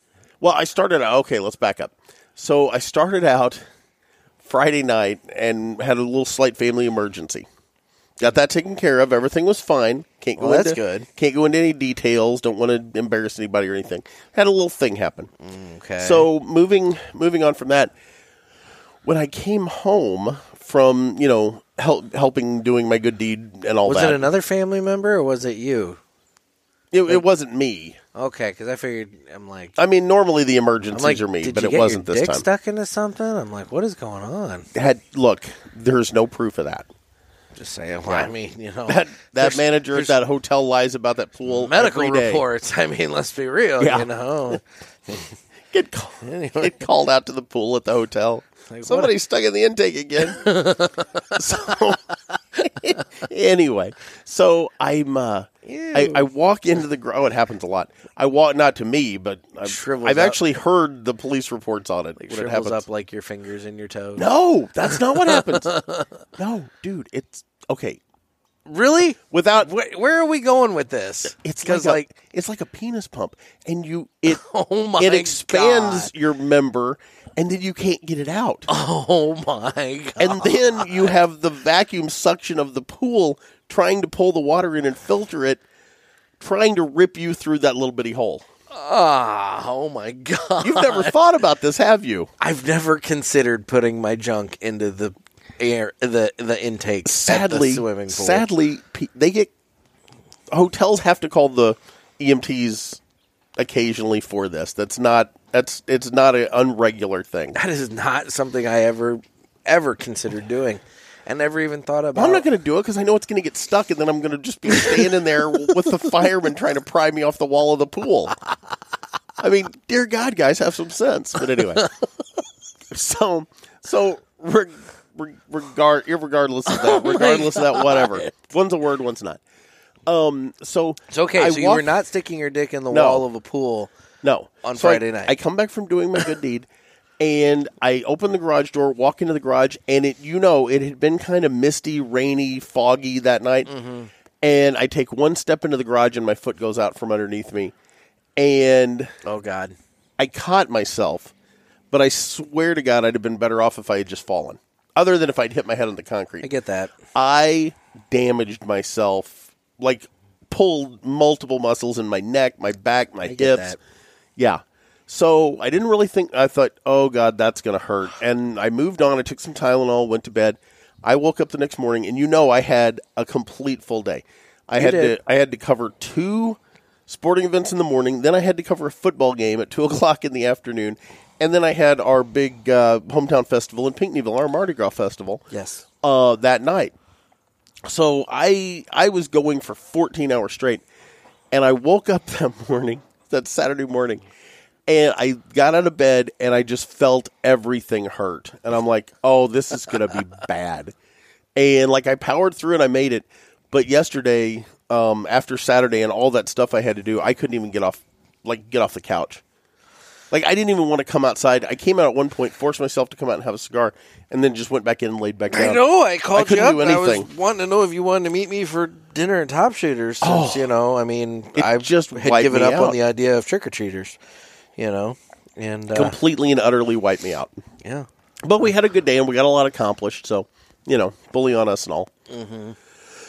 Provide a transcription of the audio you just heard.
well, I started out. Okay, let's back up. So I started out Friday night and had a little slight family emergency. Got that taken care of. Everything was fine. Can't go Well, that's into, good. Can't go into any details. Don't want to embarrass anybody or anything. Had a little thing happen. Okay. So moving moving on from that, when I came home from you know help, helping doing my good deed and all was that, it another family member or was it you? it, it wasn't me. Okay, because I figured I'm like. I mean, normally the I'm emergencies like, are me, did but you it get wasn't your this dick time. stuck into something? I'm like, what is going on? Had look, there's no proof of that. Just saying. Well, I mean, you know, That that there's- manager at there's that hotel lies about that pool. medical every day. reports. I mean, let's be real. Yeah. You know, Get, call, get called out to the pool at the hotel. what Somebody stuck in the intake again. so anyway, so I'm. Uh, I, I walk into the gro- oh, it happens a lot. I walk not to me, but I've, Shrivels I've up. actually heard the police reports on it. when it shrivels happens. up like your fingers and your toes. No, that's not what happens. no, dude, it's okay. really? Without Where, where are we going with this? It's like, 'Cause, a, it's like a penis pump, and you it Oh my it expands God. your member, and then you can't get it out, oh my god, and then you have the vacuum suction of the pool trying to pull the water in and filter it, trying to rip you through that little bitty hole. ah, oh my god. You've never thought about this, have you? I've never considered putting my junk into the air, the the intake. at Sadly, the swimming pool. sadly, pe- they get hotels have to call the EMTs occasionally for this. That's not that's it's not an unregular thing. that is not something I ever ever considered doing. I never even thought about. I'm not going to do it because I know it's going to get stuck, and then I'm going to just be standing there with the fireman trying to pry me off the wall of the pool. I mean, dear God, guys, have some sense. But anyway, so so reg, reg, regard irregardless of that, regardless of that, whatever. One's a word, one's not. Um. So It's okay. I so you walk- were not sticking your dick in the No. wall of a pool. no on So I- Friday night. I come back from doing my good deed. And I open the garage door, walk into the garage, and it you know it had been kind of misty, rainy, foggy that night. Mm-hmm. And I take one step into the garage, and my foot goes out from underneath me, and Oh God. I caught myself. But I swear to God, I'd have been better off if I had just fallen. Other than if I'd hit my head on the concrete, I get that. I damaged myself, like pulled multiple muscles in my neck, my back, my get hips. that. Yeah. So I didn't really think. I thought, oh god, that's gonna hurt, and I moved on. I took some Tylenol, went to bed. I woke up the next morning, and you know, I had a complete full day. I had did. to. I had to cover two sporting events in the morning. Then I had to cover a football game at two o'clock in the afternoon, and then I had our big uh, hometown festival in Pinckneyville, our Mardi Gras festival Yes. uh, that night. So I I was going for 14 hours straight, and I woke up that morning, that Saturday morning, and I got out of bed and I just felt everything hurt, and I'm like, oh, this is gonna be bad, and like I powered through and I made it, but yesterday, um, after Saturday and all that stuff I had to do, I couldn't even get off, like get off the couch. Like I didn't even want to come outside. I came out at one point, forced myself to come out and have a cigar, and then just went back in and laid back down. I know. I called you couldn't up. do and I was anything. wanting to know if you wanted to meet me for dinner at Top Shooters. Since, you know, I mean, I Oh. just had wiped given me up on out. the idea of trick or treaters. You know, and uh, completely and utterly wiped me out. yeah, But we had a good day and we got a lot accomplished. So, you know, bully on us and all. Mm-hmm.